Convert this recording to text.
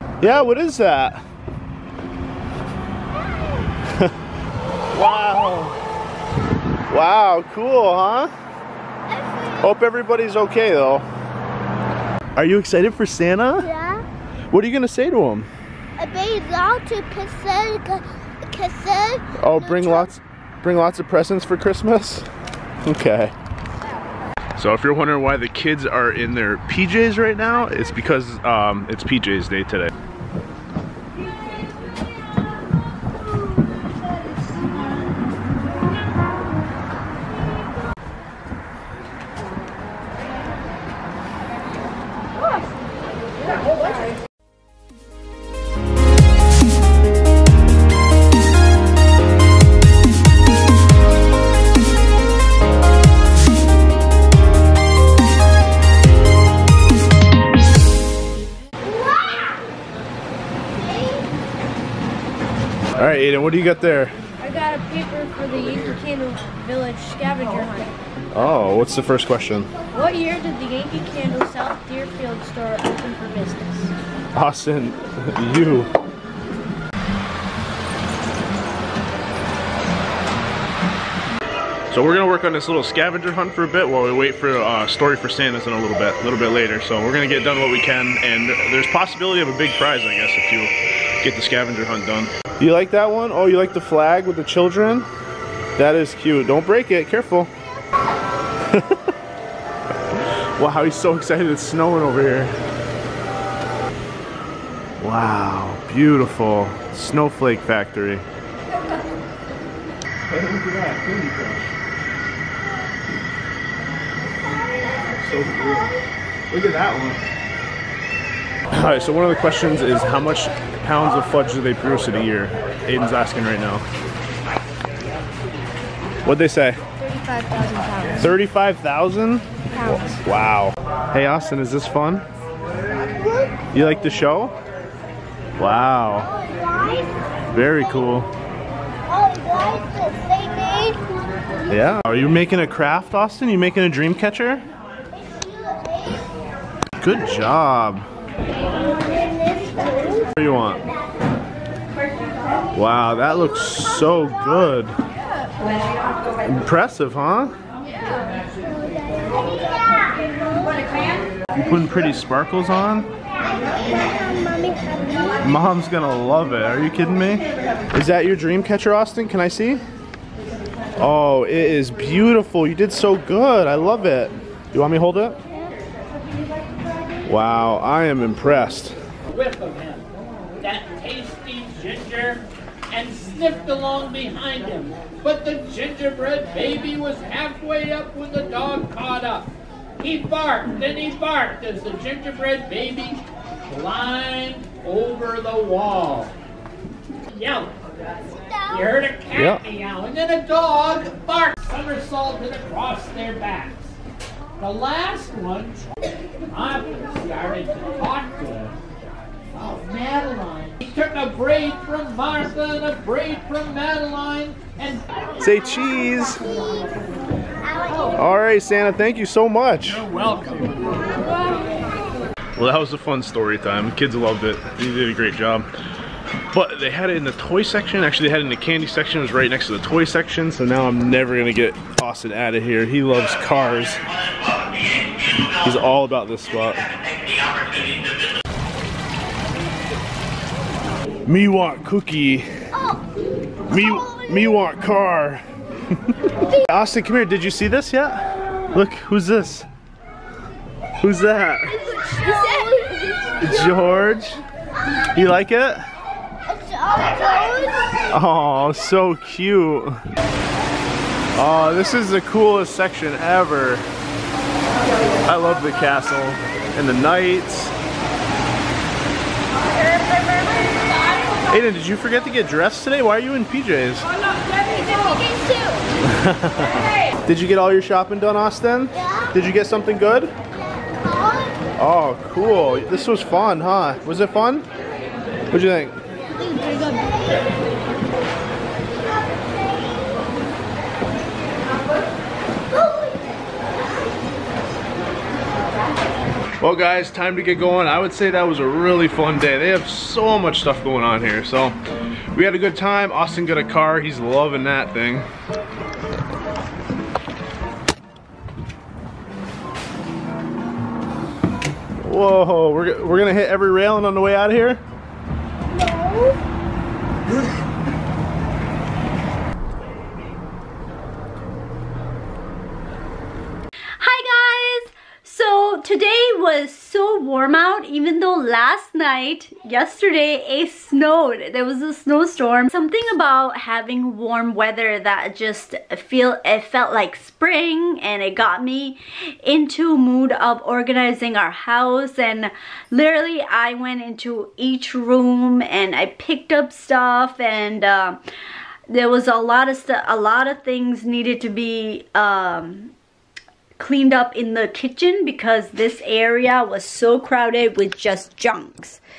Yeah, what is that? wow. Wow, cool, huh? Hope everybody's okay though. Are you excited for Santa? Yeah. What are you gonna say to him? A big lot to kisses, kisses. Oh, bring lots, bring lots of presents for Christmas. Okay. So if you're wondering why the kids are in their PJs right now, it's because um, it's PJs day today. Aiden, what do you got there? I got a paper for the Yankee Candle Village scavenger hunt. Oh, what's the first question? What year did the Yankee Candle South Deerfield store open for business? Austin, you. So we're gonna work on this little scavenger hunt for a bit while we wait for a uh, story for Santa's in a little bit, a little bit later. So we're gonna get done what we can, and there's possibility of a big prize, I guess, if you get the scavenger hunt done. You like that one? Oh, you like the flag with the children? That is cute. Don't break it. Careful. wow, he's so excited. It's snowing over here. Wow, beautiful. Snowflake factory. Hey, look at that, Candy Crush. So cool. Look at that one. Alright, so one of the questions is how much pounds of fudge do they produce in a year? Aiden's asking right now. What'd they say? 35,000 pounds. 35,000? Pounds. Wow. Hey Austin, is this fun? You like the show? Wow. Very cool. Oh, guys, they made. Yeah. Are you making a craft, Austin? You making a dream catcher? Good job. You want? Wow, that looks so good. Impressive, huh? You putting pretty sparkles on? Mom's gonna love it. Are you kidding me? Is that your dream catcher, Austin? Can I see? Oh, it is beautiful. You did so good. I love it. You want me to hold it? Wow, I am impressed. whiff of him, that tasty ginger, and sniffed along behind him. But the gingerbread baby was halfway up when the dog caught up. He barked and he barked as the gingerbread baby climbed over the wall. Yelling. You heard a cat Yep. meow, and then a dog barked, somersaulted across their backs. The last one, Martha started to talk to him. Oh, Madeline. He took a braid from Martha and a braid from Madeline and Say cheese. All right, Santa, thank you so much. You're welcome. Well, that was a fun story time. Kids loved it. You did a great job. But they had it in the toy section. Actually, they had it in the candy section. It was right next to the toy section. So now I'm never gonna get Austin out of here. He loves cars. He's all about this spot. Me want cookie. Me, me want car. Austin, come here. Did you see this yet? Look, who's this? Who's that? George. You like it? Oh, so cute. Oh, this is the coolest section ever. I love the castle and the knights. Aiden, did you forget to get dressed today? Why are you in PJs? Did you get all your shopping done, Austin? Yeah. Did you get something good? Yeah. Oh, cool. This was fun, huh? Was it fun? What'd you think? Well guys, time to get going. I would say that was a really fun day. They have so much stuff going on here. So we had a good time. Austin got a car. He's loving that thing. Whoa, we're, we're gonna hit every railing on the way out of here? Hi guys! So today was so warm out even though last night, yesterday, it snowed. There was a snowstorm. Something about having warm weather that just feel it felt like spring and it got me into mood of organizing our house and literally I went into each room and I picked up stuff and uh, there was a lot of stuff a lot of things needed to be um, cleaned up in the kitchen because this area was so crowded with just junks.